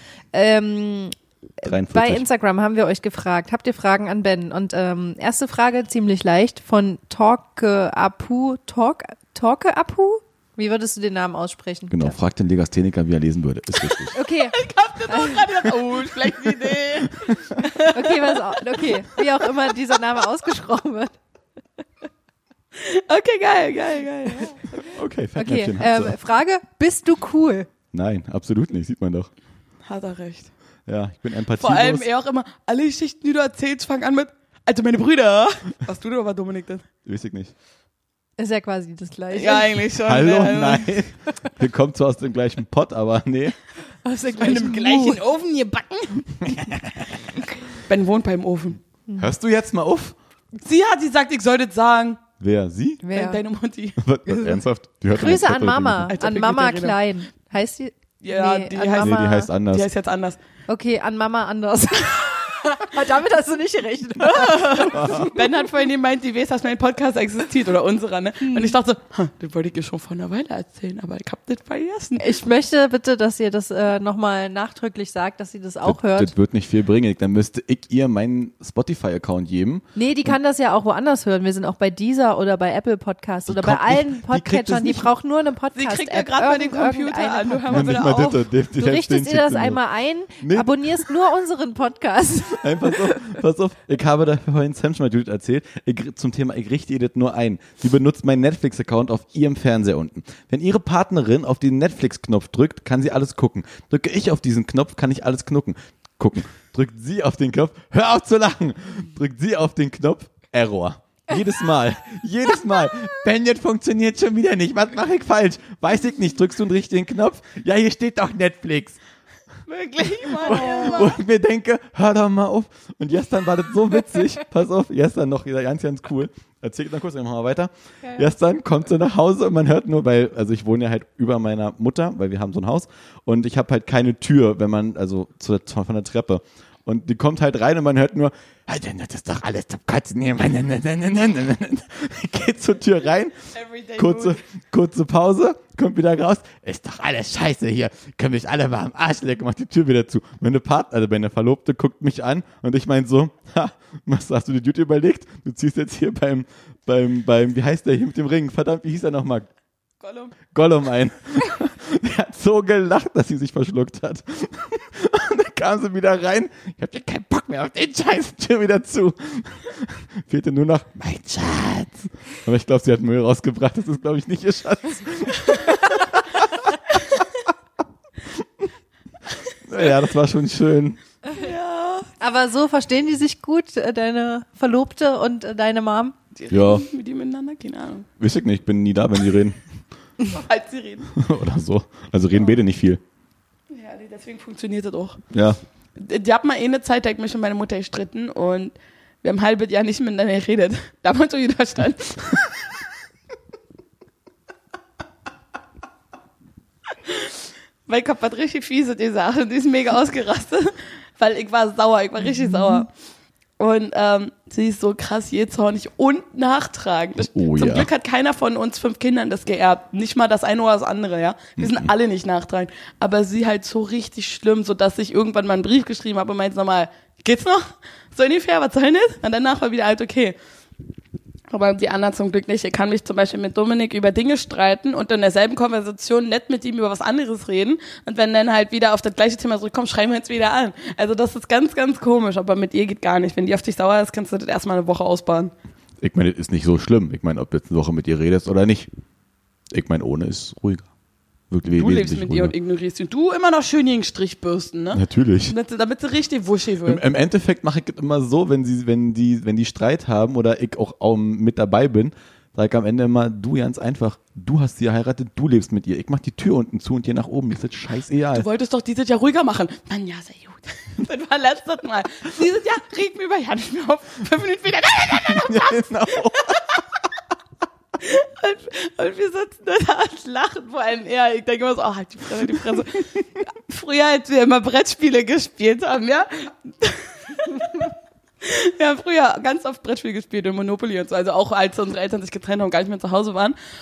Ähm, bei 43. Instagram haben wir euch gefragt, habt ihr Fragen an Ben? Und ähm, erste Frage, ziemlich leicht, von Torke Apu. Talk, Torke Apu? Wie würdest du den Namen aussprechen? Genau, fragt den Legastheniker, wie er lesen würde. Ist richtig. Okay, Oh, schlechte Idee. okay, pass auf. Okay, wie auch immer dieser Name ausgesprochen wird. Okay, geil, geil, geil. Okay, Okay, Fettnäpfchen. hat's. ähm, Frage, bist du cool? Nein, absolut nicht, sieht man doch. Hat er recht. Ja, ich bin empathielos. Vor allem er auch immer, alle Geschichten, die du erzählst, fangen an mit, also meine Brüder. Was du denn aber, Dominik, denn? Weiß ich nicht. Ist ja quasi das gleiche. Ja, eigentlich schon. Hallo, ne? nein. Wir kommen zwar aus dem gleichen Pott, aber nee. Aus der In gleichen dem gleichen Ofen gebacken. ben wohnt beim Ofen. Hm. Hörst du jetzt mal auf? Sie hat gesagt, ich sollte sagen. Wer? Sie? Wer? Deine Mutti. Was, was, ernsthaft? Die hört doch Grüße nicht an Pott, Mama, Als ob an ich Mama mit dir rede. Klein. Heißt die? Ja, Nee, die, an heißt, oder wie? Nee, die heißt anders. die heißt jetzt anders. Okay, an Mama anders. Damit hast du nicht gerechnet. Ben hat vorhin gemeint, die weiß, dass mein Podcast existiert oder unserer, ne? Und ich dachte so, "Hm, das wollte ich dir schon vor einer Weile erzählen, aber ich hab das vergessen. Ich möchte bitte, dass ihr das äh, nochmal nachdrücklich sagt, dass sie das auch das, hört. Das wird nicht viel bringen. Dann müsste ich ihr meinen Spotify-Account geben. Nee, die kann das ja auch woanders hören. Wir sind auch bei dieser oder bei Apple Podcasts oder bei kommt nicht- allen die kriegt das Podcatchern. Die, nicht- braucht nur eine Sie Podcast-App. kriegt ja gerade mal den Irgend- Computer irgendeine an, du hör Podcast- mal bitte auf. das, Du richtest ihr das einmal ein, Nee. abonnierst nur unseren Podcast. Einfach so, pass auf, ich habe da vorhin Sam schon mal Judith erzählt, ich, zum Thema, ich richte ihr das nur ein. Sie benutzt meinen Netflix-Account auf ihrem Fernseher unten. Wenn ihre Partnerin auf den Netflix-Knopf drückt, kann sie alles gucken. Drücke ich auf diesen Knopf, kann ich alles knucken. Gucken. Drückt sie auf den Knopf, hör auf zu lachen. Drückt sie auf den Knopf, Error. Jedes Mal, jedes Mal. Ben, das funktioniert schon wieder nicht. Was mache ich falsch? Weiß ich nicht. Drückst du den richtigen Knopf? Ja, hier steht doch Netflix Wirklich, Mann. wo ich mir denke, hör doch mal auf. Und gestern war das so witzig. Pass auf, gestern noch wieder ganz, ganz cool. Erzähl ich dann kurz, dann machen wir weiter. Gestern kommt sie nach Hause und man hört nur, weil, also ich wohne ja halt über meiner Mutter, weil wir haben so ein Haus. Und ich habe halt keine Tür, wenn man, also zu der, von der Treppe. Und die kommt halt rein und man hört nur, "Hey, denn das ist doch alles zum Kotzen. hier." Geht zur Tür rein, Everyday kurze, kurze Pause, kommt wieder raus. Ist doch alles scheiße hier. Können mich alle mal am Arsch lecken, macht die Tür wieder zu. Meine Part, also meine Verlobte guckt mich an und ich mein so, ha, was hast du dir Duty überlegt? Du ziehst jetzt hier beim, beim, beim, wie heißt der hier mit dem Ring? Verdammt, wie hieß er nochmal? Gollum. Gollum ein. Der hat so gelacht, dass sie sich verschluckt hat. Und dann kam sie wieder rein. Ich hab ja keinen Bock mehr auf den Scheiß. Tür wieder zu. Fehlte nur noch mein Schatz. Aber ich glaube, sie hat Müll rausgebracht. Das ist, glaube ich, nicht ihr Schatz. ja, das war schon schön. Aber so verstehen die sich gut, äh, deine Verlobte und äh, deine Mom. Ja, Wie die miteinander, keine Ahnung. weiß ich nicht. Ich bin nie da, wenn die reden. Als sie reden. Oder so. Also reden beide nicht viel. Ja, nee, deswegen funktioniert das auch. Ja. Ich hab mal eh eine Zeit, da hab ich mich mit meiner Mutter gestritten und wir haben ein halbes Jahr nicht miteinander geredet. Da haben wir uns so widerstanden. Mein Kopf hat richtig fiese die Sache. Die ist mega ausgerastet, weil ich war sauer, ich war Mhm. richtig sauer. Und ähm, sie ist so krass jezornig und nachtragend. Oh Zum ja. Glück hat keiner von uns fünf Kindern das geerbt. Nicht mal das eine oder das andere, ja. Wir Mhm. sind alle nicht nachtragend. Aber sie halt so richtig schlimm, sodass ich irgendwann mal einen Brief geschrieben habe und meinte nochmal, geht's noch? So ungefähr, was soll das? Und danach war wieder alt okay. Aber die anderen zum Glück nicht. Ich kann mich zum Beispiel mit Dominik über Dinge streiten und in derselben Konversation nett mit ihm über was anderes reden. Und wenn dann halt wieder auf das gleiche Thema zurückkommt, schreiben wir jetzt wieder an. Also das ist ganz, ganz komisch. Aber mit ihr geht gar nicht. Wenn die auf dich sauer ist, kannst du das erstmal eine Woche ausbauen. Ich meine, das ist nicht so schlimm. Ich meine, ob du jetzt eine Woche mit ihr redest oder nicht. Ich meine, ohne ist ruhiger. Wirklich Du lebst wesentlich mit ihr ruhiger. und ignorierst ihn. Du immer noch schön gegen Strichbürsten, ne? Natürlich. Damit sie, damit sie richtig Im, wuschig wird. Im Endeffekt mache ich das immer so, wenn sie, wenn die, wenn die Streit haben oder ich auch ähm, mit dabei bin, sage ich am Ende immer, du ganz einfach, du hast sie geheiratet, du lebst mit ihr. Ich mache die Tür unten zu und hier nach oben. Mir ist das scheißegal. Du wolltest doch dieses Jahr ruhiger machen. Mann, ja, sehr gut. Das war letztes Mal. Dieses Jahr regt mich über ja nicht mehr auf. Fünf Minuten wieder. genau. Und wir sitzen da und lachen vor allem eher. Ich denke immer so, oh, halt die Fresse, die Fresse. Früher, als wir immer Brettspiele gespielt haben, ja. Wir haben früher ganz oft Brettspiele gespielt und Monopoly und so. Also auch als unsere Eltern sich getrennt haben und gar nicht mehr zu Hause waren.